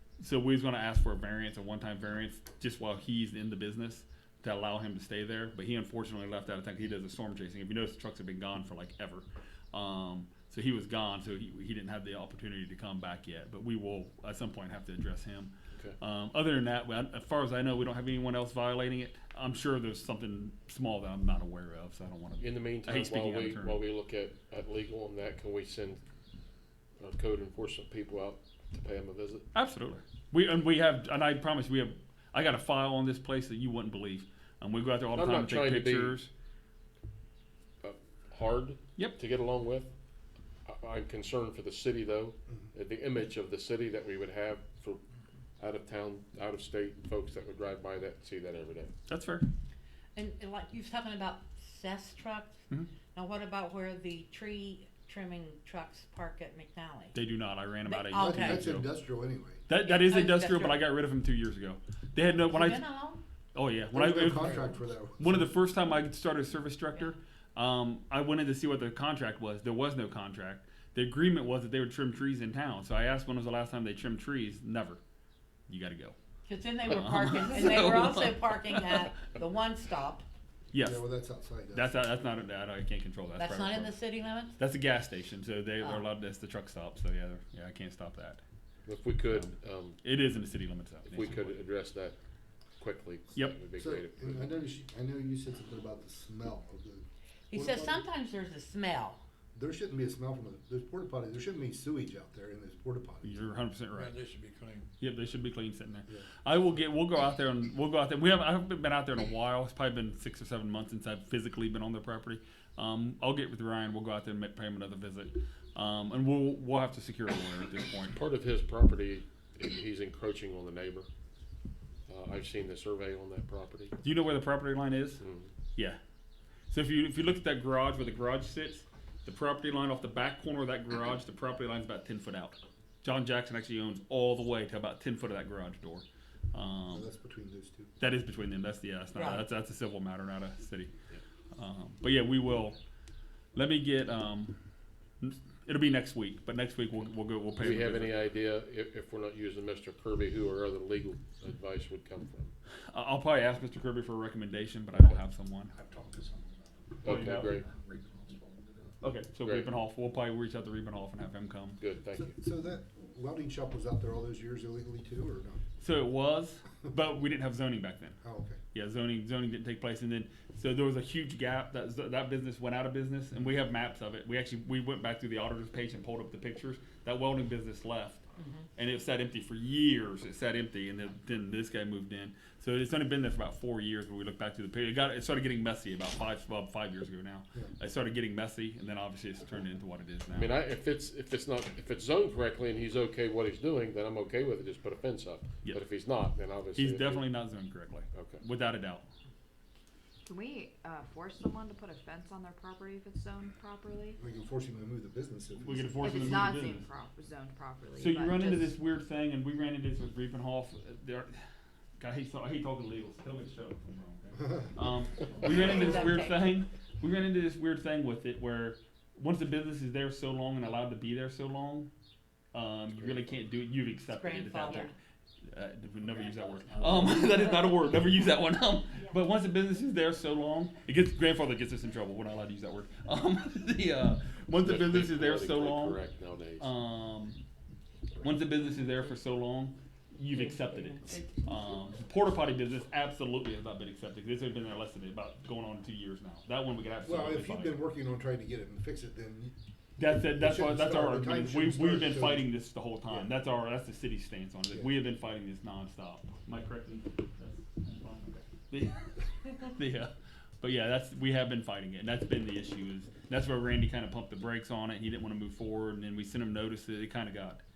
So we was gonna ask for a variance, a one-time variance, just while he's in the business to allow him to stay there, but he unfortunately left out of town, 'cause he does the storm chasing, if you notice, the trucks have been gone for like ever. Um, so he was gone, so he, he didn't have the opportunity to come back yet, but we will at some point have to address him. Okay. Um, other than that, well, as far as I know, we don't have anyone else violating it, I'm sure there's something small that I'm not aware of, so I don't wanna. In the I meantime, hate speaking while out of we, turn. while we look at, at legal on that, can we send uh, code enforcement people out to pay them a visit? Absolutely. We and we have, and I promise we have. I got a file on this place that you wouldn't believe, and we go out there all the I'm time not and trying take to be- pictures. Hard Yep. to get along with. I, I'm concerned for the city though, Mm-hmm. uh, the image of the city that we would have for out of town, out of state folks that would drive by that, and see that every day. That's fair. and, and like, you was talking about cess trucks? Mhm. Now what about where the tree trimming trucks park at McNally? They do not. I ran about They- eight years okay. That's ago. industrial anyway. That that is Oh, industrial, but industrial. I got rid of them two years ago. They had no when Has it I been that long? oh yeah when I There's no it was contract for that. one of the first time I started as service director, um, I went in to see what the contract was. There was no contract. The agreement was that they would trim trees in town. So I asked when was the last time they trimmed trees. Never. You got to go. Cause then they were Uh-huh. parking, and they were So- also parking at the one stop, Yes, Yeah, well, that's outside. us. that's uh, that's not that I can't control that. that's private not in property. the city limits? That's a gas station, so they, they're Oh. allowed. That's the truck stop. So yeah, they're- yeah, I can't stop that. If we could, um, It is in the city limits. though, if we could nationwide. address that quickly, Yep. that would be So, great. and I know you, I know you said something about the smell of the. He porta says potty. sometimes there's a smell. There shouldn't be a smell from the, those porta potties, there shouldn't be sewage out there in those porta potties. You're 100 percent right. Yeah, they should be clean. Yep, they should be clean sitting there. Yeah. I will get. We'll go out there and we'll go out there. We haven't. I haven't been out there in a while. It's probably been six or seven months since I've physically been on their property. Um, I'll get with Ryan. We'll go out there and make, pay him another visit. Um, and we'll we'll have to secure a lawyer at this point. Part of his property, he's encroaching on the neighbor. Uh, I've seen the survey on that property. Do you know where the property line is? Mm. Yeah. So if you if you look at that garage where the garage sits, the property line off the back corner of that garage, the property line's about ten foot out. John Jackson actually owns all the way to about ten foot of that garage door. So Um, That's between those two. that is between them. That's the yeah, that's not Right. that's that's a civil matter, not a city. Um, but yeah, we will. Let me get. Um, it'll be next week, but next week we'll we'll go we'll pay. Do we them a have visit. any idea if, if we're not using Mr. Kirby, who our other legal advice would come from? I- I'll probably ask Mr. Kirby for a recommendation, but I don't have someone. I've talked to someone about it. Well, you Okay, know- great, Okay, so Great. Riepenhoff. We'll probably reach out to Riepenhoff and have him come. good, thank So, you. so that welding shop was out there all those years illegally too, or no? So it was, but we didn't have zoning back then. Oh, okay. Yeah, zoning zoning didn't take place, and then so there was a huge gap. That that business went out of business, and we have maps of it. We actually we went back through the auditor's page and pulled up the pictures. That welding business left, and it sat empty for years. It sat empty, and then, then this guy moved in. So it's only been there for about four years. When we look back through the picture, it got it started getting messy about five about five years ago now. Yeah. It started getting messy, and then obviously it's turned into what it is now. I mean, I, if it's, if it's not, if it's zoned correctly and he's okay what he's doing, then I'm okay with it, just put a fence up. Yeah. But if he's not, then obviously. He's if he- definitely not zoned correctly, Okay, without a doubt. Can we uh, force someone to put a fence on their property if it's zoned properly? We can force him to move the business if. We can it's- afford If them to move it's not the zoned, business. pro- zoned properly. So you but run into just- this weird thing, and we ran into this with Reepenhoff. uh, There, God, I hate, so- I hate talking legals. Tell me to shut up if I'm wrong. okay? Um, we ran into this weird thing. We ran into this weird thing with it where once the business is there so long and allowed to be there so long, um, you really can't do it. You've accepted it at that Grandfathered. point. Uh, we never use that word. Um, that is not a word. Never use that one. Um, but once the business is there so long, it gets grandfather gets us in trouble. We're not allowed to use that word. Um, the uh, once the Let's be business is there so politically long, Correct nowadays. um, once the business is there for so long, you've accepted it. Um, the porta potty business absolutely has not been accepted. This has been there less than about going on two years now. That one we could absolutely. Well, if you've fight. been working on trying to get it and fix it, then you- That's it. That's why. shouldn't That's our start. The time argument. is We, shouldn't we've start been until- fighting this the whole time. Yeah. That's our. That's the city's stance on it. Yeah. We have been fighting this nonstop. Am I correct? in- that's- that's fine, okay. The, the, uh, but yeah, that's we have been fighting it, and that's been the issue. Is that's where Randy kind of pumped the brakes on it. He didn't want to move forward, and then we sent him notices. It kind of got.